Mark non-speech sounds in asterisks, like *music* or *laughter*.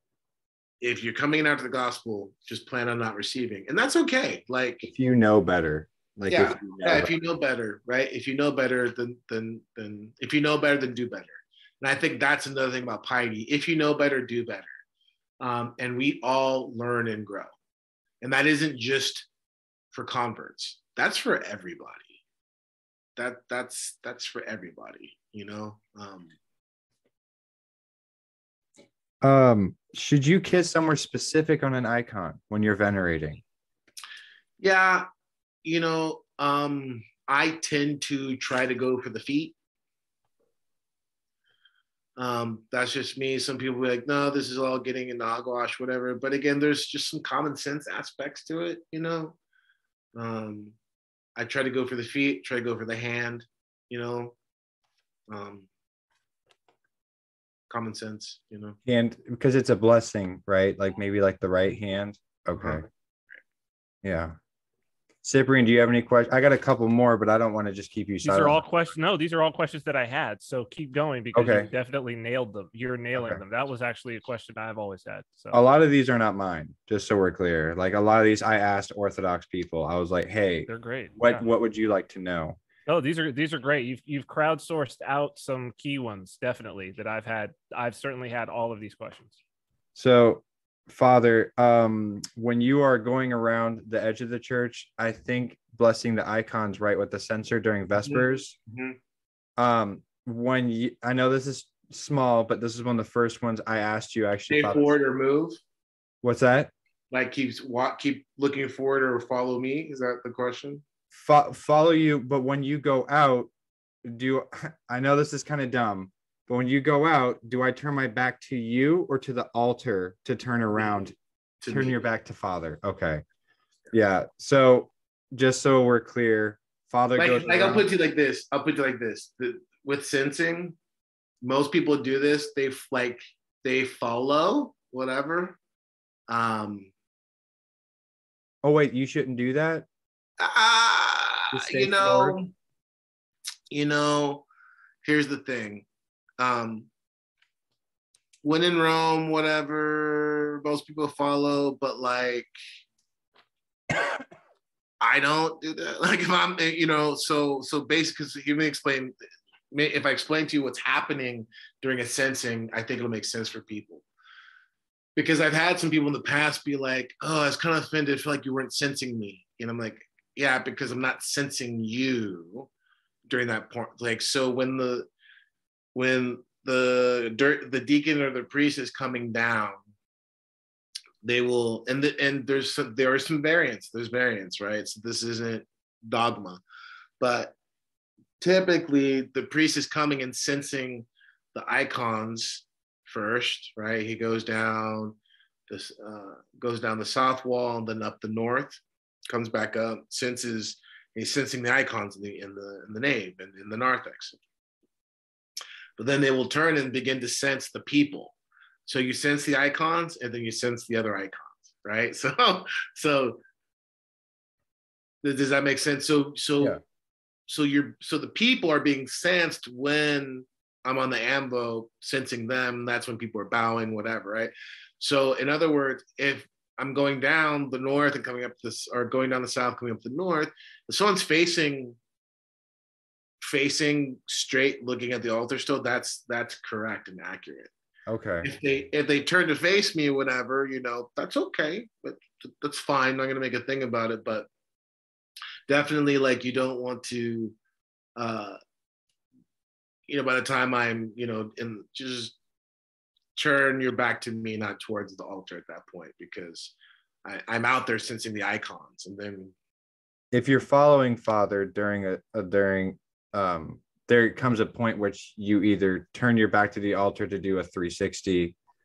If you're coming in after the gospel, just plan on not receiving, and that's okay. Like, if you know better, like yeah, if you know, yeah, if you know better, right? If you know better, then then then if you know better, then do better. And I think that's another thing about piety. If you know better, do better. Um, and we all learn and grow. And that isn't just for converts. That's for everybody. That that's that's for everybody, you know. Um, um should you kiss somewhere specific on an icon when you're venerating? Yeah, you know, um, I tend to try to go for the feet. Um, that's just me. Some people be like, no, this is all getting in hogwash, whatever. But again, there's just some common sense aspects to it, you know. Um, I try to go for the feet, try to go for the hand, you know. Um, common sense, you know. And because it's a blessing, right? Like maybe like the right hand. Okay. Uh-huh. Yeah. Cyprian, do you have any questions? I got a couple more, but I don't want to just keep you. These silent. are all questions. No, these are all questions that I had. So keep going because okay. you definitely nailed them. You're nailing okay. them. That was actually a question I've always had. So a lot of these are not mine. Just so we're clear, like a lot of these, I asked Orthodox people. I was like, "Hey, they're great. What yeah. What would you like to know?" Oh, these are these are great. You've you've crowdsourced out some key ones, definitely that I've had. I've certainly had all of these questions. So Father, um, when you are going around the edge of the church, I think blessing the icons right with the censer during mm-hmm. Vespers. Mm-hmm. Um, when you, I know this is small, but this is one of the first ones I asked you actually. Stay forward or move. What's that? Like keeps walk, keep looking forward or follow me. Is that the question? Fo- follow you, but when you go out, do *laughs* I know this is kind of dumb, but when you go out, do I turn my back to you or to the altar to turn around, to turn me. your back to Father? Okay. Yeah. So just so we're clear, Father like, goes. Like around. I'll put you like this. I'll put you like this. The, with censing, most people do this. They like they follow whatever. Um. Oh wait, you shouldn't do that. Ah, uh, you know, forward. you know. Here's the thing um, when in Rome, whatever, most people follow, but like, *coughs* I don't do that. *laughs* Like if I'm, you know, so so basically, you may explain. If I explain to you what's happening during a censing, I think it'll make sense for people. Because I've had some people in the past be like, "Oh, I was kind of offended. I feel like you weren't censing me," and I'm like, "Yeah, because I'm not censing you during that point." Like, so when the when the dirt the deacon or the priest is coming down they will and the, and there's some, there are some variants there's variants right? So this isn't dogma but typically the priest is coming and censing the icons first right? He goes down this uh, goes down the south wall and then up the north comes back up censes he's censing the icons in the in the in the nave and in the narthex but then they will turn and begin to cense the people. So you cense the icons and then you cense the other icons, right? *laughs* So so does that make sense? So so yeah. so you're so the people are being censed when I'm on the ambo censing them. That's when people are bowing, whatever, right? So in other words, if I'm going down the north and coming up this, or going down the south, coming up the north, if someone's facing facing straight looking at the altar still that's that's correct and accurate. Okay. If they if they turn to face me whatever you know that's okay but that's fine I'm not gonna make a thing about it but definitely like you don't want to uh you know by the time i'm you know in just turn your back to me not towards the altar at that point because I, I'm out there censing the icons, and then if you're following Father during a, a during um there comes a point which you either turn your back to the altar to do a 360